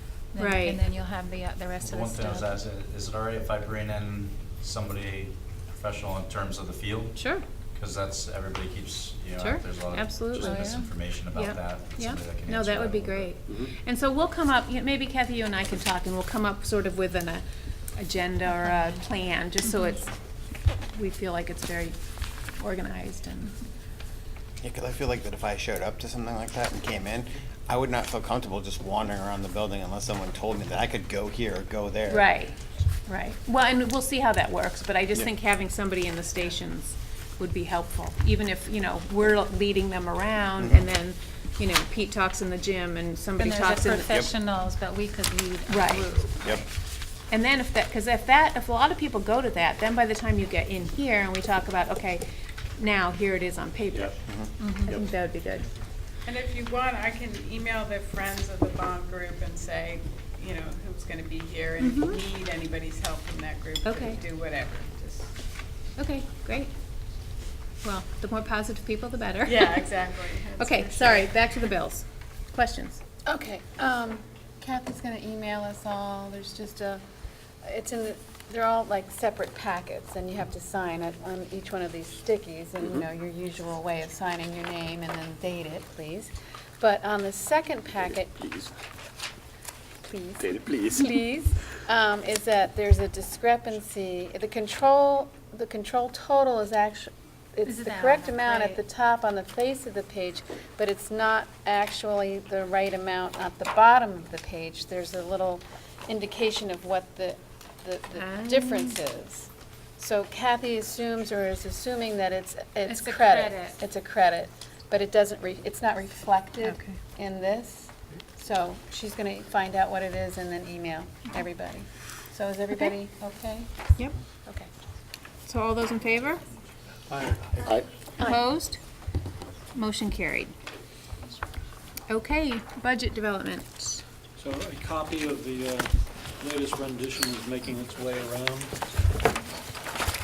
then- Right. And then you'll have the, uh, the rest of the One thing I was stuff. asking, is it all right if I bring in somebody professional in terms of the field? Sure, Because that's, everybody keeps, you know, Sure, there's a lot of absolutely. Oh, just yeah. misinformation yeah, about that. yeah. Somebody can No, answer that would a be little bit. great. Mhm. And so we'll come up, yeah, maybe Kathy, you and I can talk, and we'll come up sort of with an uh, agenda or a plan, just so Mhm. it's, we feel like it's very organized and, Yeah, because I feel like that if I showed up to something like that and came in, I would not feel comfortable just wandering around the building unless someone told me that I could go here or go there. Right, right. Well, and we'll see how that works, but I just Yeah. think having somebody in the stations would be helpful, even if, you know, we're leading them around, and Mhm. then, you know, Pete talks in the gym, and somebody And there's talks the in the... professionals, but we could lead a Right. group. Yep. And then if that, because if that, if a lot of people go to that, then by the time you get in here, and we talk about, okay, now, here it is on paper. Mm-hmm. I Yep. think Yep. that would be good. And if you want, I can email the friends of the bond group and say, you know, who's gonna be here, and if you Mhm. need anybody's help from that group, Okay. to do whatever, just. Okay, great. Well, the more positive people, the better. Yeah, exactly. That's Okay, for sure. sorry, back to the bills. Questions? Okay, um, Kathy's gonna email us all, there's just a, it's in, the they're all like separate packets, and you have to sign it on each one of these stickies, and Mm-hmm. you know, your usual way of signing your name and then date it, please. But on the second packet, Please, please. Data, please. please, um, is that there's a discrepancy, the control, the control total is actually, it's Is the that correct on the amount right? at the top on the face of the page, but it's not actually the right amount at the bottom of the page. There's a little indication of what the, the, Ah. the difference is. So Kathy assumes or is assuming that it's, It's it's the credit. credit. It's a credit, but it doesn't, re- it's not reflected Okay. in this. So she's going to find out what it is and then email everybody. So is everybody okay? Yep. Okay. So all those in favor? I, Opposed? Motion carried. Okay, budget development. So a copy of the uh, latest rendition is making its way around. Uh,